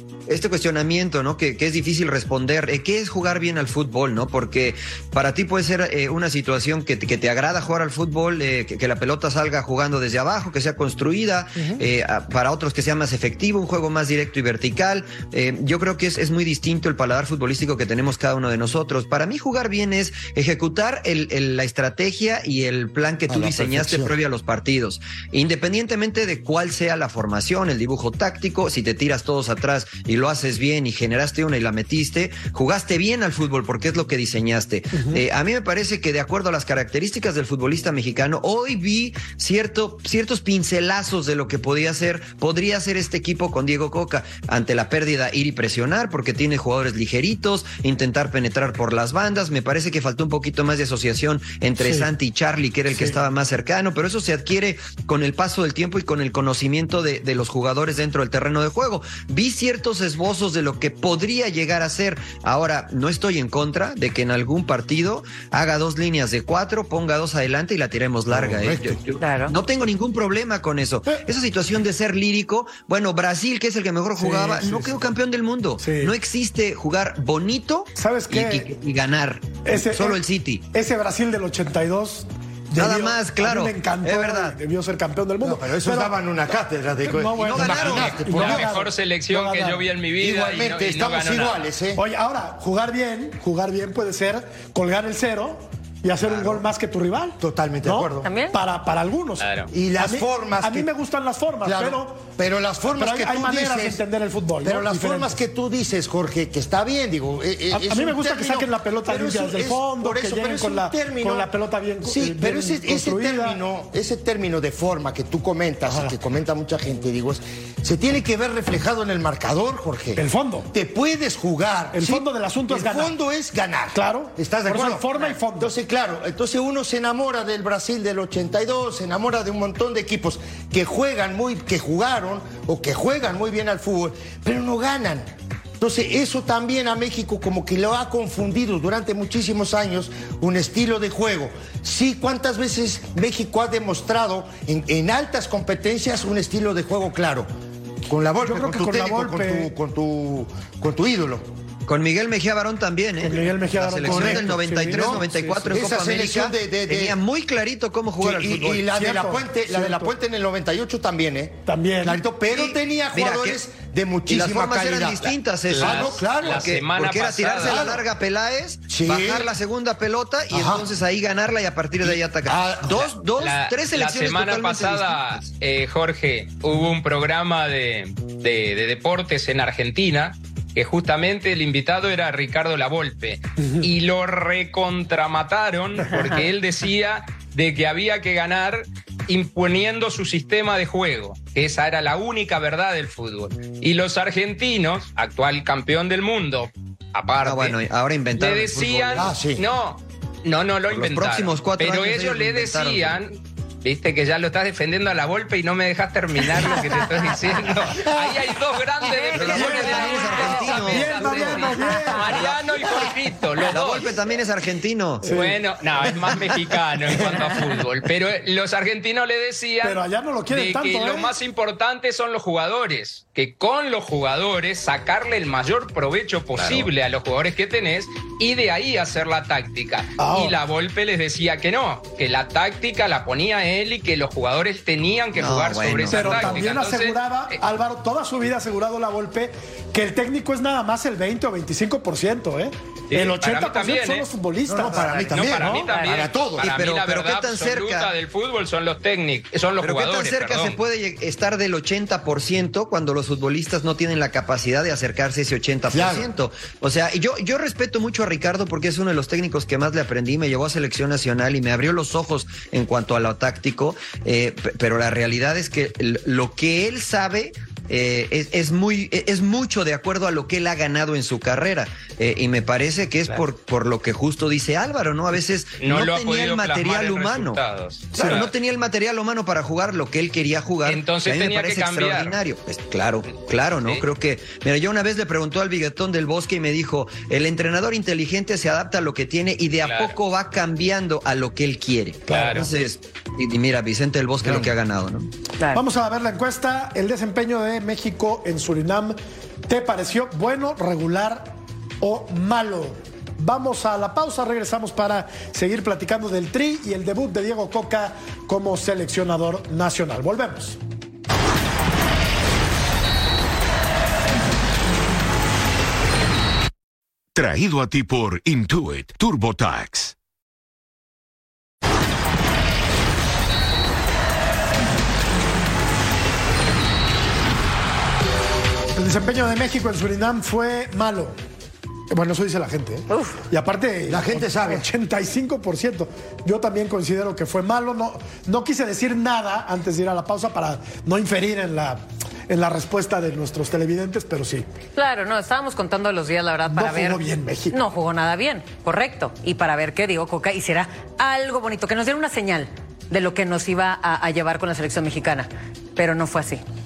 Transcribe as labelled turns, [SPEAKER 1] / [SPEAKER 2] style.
[SPEAKER 1] este cuestionamiento, ¿no? Que, es difícil responder. Eh, ¿Qué es jugar bien al fútbol, no? Porque para ti puede ser eh, una situación que, que, te agrada jugar al fútbol, eh, que, la pelota salga jugando desde abajo, que sea construida, para otros que sea más efectivo, un juego más directo y vertical. yo creo que es, es, muy distinto el paladar futbolístico que tenemos cada uno de nosotros. Para mí jugar bien es ejecutar el, la estrategia y el plan que tú diseñaste previo a los partidos, independientemente de cuál sea la formación, el dibujo táctico, si te tiras todos atrás y lo haces bien y generaste una y la metiste, jugaste bien al fútbol porque es lo que diseñaste. Eh, a mí me parece que de acuerdo a las características del futbolista mexicano, hoy vi cierto, ciertos pincelazos de lo que podía ser, podría ser este equipo con Diego Coca ante la pérdida, ir y presionar porque tiene jugadores ligeritos, intentar penetrar por las bandas. Me parece que faltó un poquito más de asociación entre Santi y Charlie, que era el que estaba más cercano, pero eso se adquiere con el paso del tiempo y con el conocimiento de, de los jugadores dentro del terreno de juego. Vi ciertos esbozos de lo que podría llegar a ser. Ahora, no estoy en contra de que en algún partido haga dos líneas de cuatro, ponga dos adelante y la tiremos larga. ¿eh? No tengo ningún problema con eso. Eh. Esa situación de ser lírico, bueno, Brasil, que es el que mejor jugaba, no quedó campeón del mundo. No existe jugar bonito
[SPEAKER 2] ¿Sabes
[SPEAKER 1] Y, ganar. Solo el City.
[SPEAKER 2] Ese Brasil del 82
[SPEAKER 1] Nada más, claro.
[SPEAKER 2] me encantó. Es verdad. Debió ser campeón del mundo.
[SPEAKER 3] pero eso daban una cátedra de
[SPEAKER 4] no, bueno, no La mejor selección que yo vi en mi vida.
[SPEAKER 3] Igualmente, estamos iguales, ¿eh?
[SPEAKER 2] Oye, ahora, jugar bien, jugar bien puede ser colgar el cero y hacer un gol más que tu rival.
[SPEAKER 3] Totalmente de acuerdo.
[SPEAKER 5] ¿También?
[SPEAKER 2] Para, para algunos.
[SPEAKER 3] Y las formas.
[SPEAKER 2] A mí me gustan las formas, pero.
[SPEAKER 3] Pero las formas que
[SPEAKER 2] hay
[SPEAKER 3] tú
[SPEAKER 2] maneras
[SPEAKER 3] dices,
[SPEAKER 2] de entender el fútbol.
[SPEAKER 3] Pero las formas que tú dices, Jorge, que está bien, digo. Eh,
[SPEAKER 2] eh, a, mí me gusta que saquen la pelota limpia desde el fondo, que lleguen con la, con la pelota bien
[SPEAKER 3] Sí, pero ese, ese, término, ese término de forma que tú comentas y que comenta mucha gente, digo, se tiene que ver reflejado en el marcador, Jorge.
[SPEAKER 2] El fondo.
[SPEAKER 3] Te puedes jugar.
[SPEAKER 2] El fondo del asunto es ganar.
[SPEAKER 3] El fondo es ganar.
[SPEAKER 2] Claro.
[SPEAKER 3] ¿Estás de acuerdo?
[SPEAKER 2] forma y fondo.
[SPEAKER 3] Entonces, claro, entonces uno se enamora del Brasil del 82, se enamora de un montón de equipos que juegan muy, que jugaron o que juegan muy bien al fútbol, pero no ganan. Entonces, eso también a México como que lo ha confundido durante muchísimos años un estilo de juego. Sí, ¿cuántas veces México ha demostrado en, altas competencias un estilo de juego claro? Con la Volpe, con, tu con, con, tu, con tu ídolo.
[SPEAKER 1] Con Miguel Mejía Barón también, ¿eh?
[SPEAKER 2] Con Miguel Mejía Barón.
[SPEAKER 1] La selección del 93, 94 en Copa América tenía muy clarito cómo jugar al fútbol.
[SPEAKER 3] Y la de la Puente, la de la Puente en el 98 también, ¿eh?
[SPEAKER 2] También.
[SPEAKER 3] Clarito, pero tenía jugadores de muchísima calidad. Y las formas
[SPEAKER 1] eran distintas, eso.
[SPEAKER 3] Ah, no, claro.
[SPEAKER 1] porque, porque era tirarse la larga Peláez, bajar la segunda pelota y entonces ahí ganarla y a partir de ahí atacar. Ah, dos, dos, tres selecciones
[SPEAKER 4] La semana pasada, eh, Jorge, hubo un programa de, de, de deportes en Argentina que justamente el invitado era Ricardo Lavolpe y lo recontramataron porque él decía de que había que ganar imponiendo su sistema de juego, que esa era la única verdad del fútbol. Y los argentinos, actual campeón del mundo, aparte,
[SPEAKER 1] Ah, bueno, ahora inventaron
[SPEAKER 4] le
[SPEAKER 1] el fútbol.
[SPEAKER 4] decían,
[SPEAKER 3] Ah, sí.
[SPEAKER 4] no, no, no lo
[SPEAKER 1] Por los
[SPEAKER 4] inventaron.
[SPEAKER 1] próximos cuatro
[SPEAKER 4] pero
[SPEAKER 1] años
[SPEAKER 4] ellos
[SPEAKER 1] ellos lo
[SPEAKER 4] le
[SPEAKER 1] inventaron.
[SPEAKER 4] decían, viste que ya lo estás defendiendo a la golpe y no me dejas terminar lo que te estoy diciendo. Ahí hay dos grandes defensores
[SPEAKER 1] Volpe también es
[SPEAKER 4] de la
[SPEAKER 1] argentino.
[SPEAKER 4] golpe.
[SPEAKER 2] Bien, Mariano, bien.
[SPEAKER 4] Mariano y Jorgito, los
[SPEAKER 1] La
[SPEAKER 4] dos.
[SPEAKER 1] Volpe también es argentino.
[SPEAKER 4] Bueno, no, es más mexicano en cuanto a fútbol. Pero los argentinos le decían
[SPEAKER 2] Pero allá no lo quieren
[SPEAKER 4] de
[SPEAKER 2] tanto,
[SPEAKER 4] que lo
[SPEAKER 2] ¿eh?
[SPEAKER 4] más importante son los jugadores. Que con los jugadores sacarle el mayor provecho posible a los jugadores que tenés y de ahí hacer la táctica.
[SPEAKER 2] Ahora.
[SPEAKER 4] Y la Volpe les decía que no, que la táctica la ponía él y que los jugadores tenían que
[SPEAKER 1] No,
[SPEAKER 4] jugar
[SPEAKER 1] bueno.
[SPEAKER 4] sobre esa
[SPEAKER 2] Pero
[SPEAKER 4] táctica.
[SPEAKER 2] también
[SPEAKER 4] Entonces,
[SPEAKER 2] aseguraba,
[SPEAKER 4] eh,
[SPEAKER 2] Álvaro, toda su vida ha asegurado la golpe que el técnico es nada más el 20 o 25%, ¿eh?
[SPEAKER 4] Sí,
[SPEAKER 2] el
[SPEAKER 4] para
[SPEAKER 2] 80%
[SPEAKER 4] mí también,
[SPEAKER 2] son
[SPEAKER 4] ¿eh?
[SPEAKER 2] los futbolistas.
[SPEAKER 3] No, no, para mí también,
[SPEAKER 4] no, para
[SPEAKER 3] ¿no?
[SPEAKER 4] mí también.
[SPEAKER 3] Para todos.
[SPEAKER 4] Para
[SPEAKER 1] pero-
[SPEAKER 4] mí la
[SPEAKER 1] pero ¿qué tan cerca?
[SPEAKER 4] del fútbol son los técnicos, son los
[SPEAKER 1] Pero qué tan
[SPEAKER 4] jugadores.
[SPEAKER 1] cerca
[SPEAKER 4] perdón.
[SPEAKER 1] se puede estar del 80% cuando los futbolistas no tienen la capacidad de acercarse a ese 80%. O sea, y yo, yo respeto mucho a Ricardo porque es uno de los técnicos que más le aprendí, me llevó a selección nacional y me abrió los ojos en cuanto a lo eh, pero la realidad es que lo que él sabe eh, es, es muy, es mucho de acuerdo a lo que él ha ganado en su carrera. Eh, y me parece que es por, por lo que justo dice Álvaro, ¿no? A veces
[SPEAKER 4] No
[SPEAKER 1] no,
[SPEAKER 4] lo ha
[SPEAKER 1] tenía el material humano. Claro,
[SPEAKER 4] Claro.
[SPEAKER 1] no tenía el material humano para jugar lo que él quería jugar.
[SPEAKER 4] Entonces
[SPEAKER 1] A mí me
[SPEAKER 4] que
[SPEAKER 1] parece
[SPEAKER 4] cambiar.
[SPEAKER 1] extraordinario. Pues claro, claro, ¿no?
[SPEAKER 4] Sí.
[SPEAKER 1] Creo que. Mira, yo una vez le preguntó al biguetón del bosque y me dijo: el entrenador inteligente se adapta a lo que tiene y de a poco va cambiando a lo que él quiere.
[SPEAKER 4] Claro.
[SPEAKER 1] Entonces, y, y mira, Vicente del Bosque lo que ha ganado, ¿no?
[SPEAKER 5] Claro.
[SPEAKER 2] Vamos a ver la encuesta. El desempeño de México en Surinam, ¿te pareció bueno, regular o malo? Vamos a la pausa, regresamos para seguir platicando del tri y el debut de Diego Coca como seleccionador nacional. Volvemos.
[SPEAKER 6] Traído a ti por Intuit TurboTax.
[SPEAKER 2] El desempeño de México en Surinam fue malo. Bueno, eso dice la gente. ¿eh?
[SPEAKER 5] Uf.
[SPEAKER 2] Y aparte,
[SPEAKER 3] La gente sabe.
[SPEAKER 2] 85%. Yo también considero que fue malo. No, no quise decir nada antes de ir a la pausa para no inferir en la, en la respuesta de nuestros televidentes, pero sí.
[SPEAKER 5] Claro, no, estábamos contando los días, la verdad,
[SPEAKER 2] No
[SPEAKER 5] para
[SPEAKER 2] jugó
[SPEAKER 5] ver.
[SPEAKER 2] bien México.
[SPEAKER 5] No jugó nada bien, correcto. Y para ver que Diego Coca hiciera algo bonito, que nos diera una señal de lo que nos iba a, a llevar con la selección mexicana. Pero no fue así.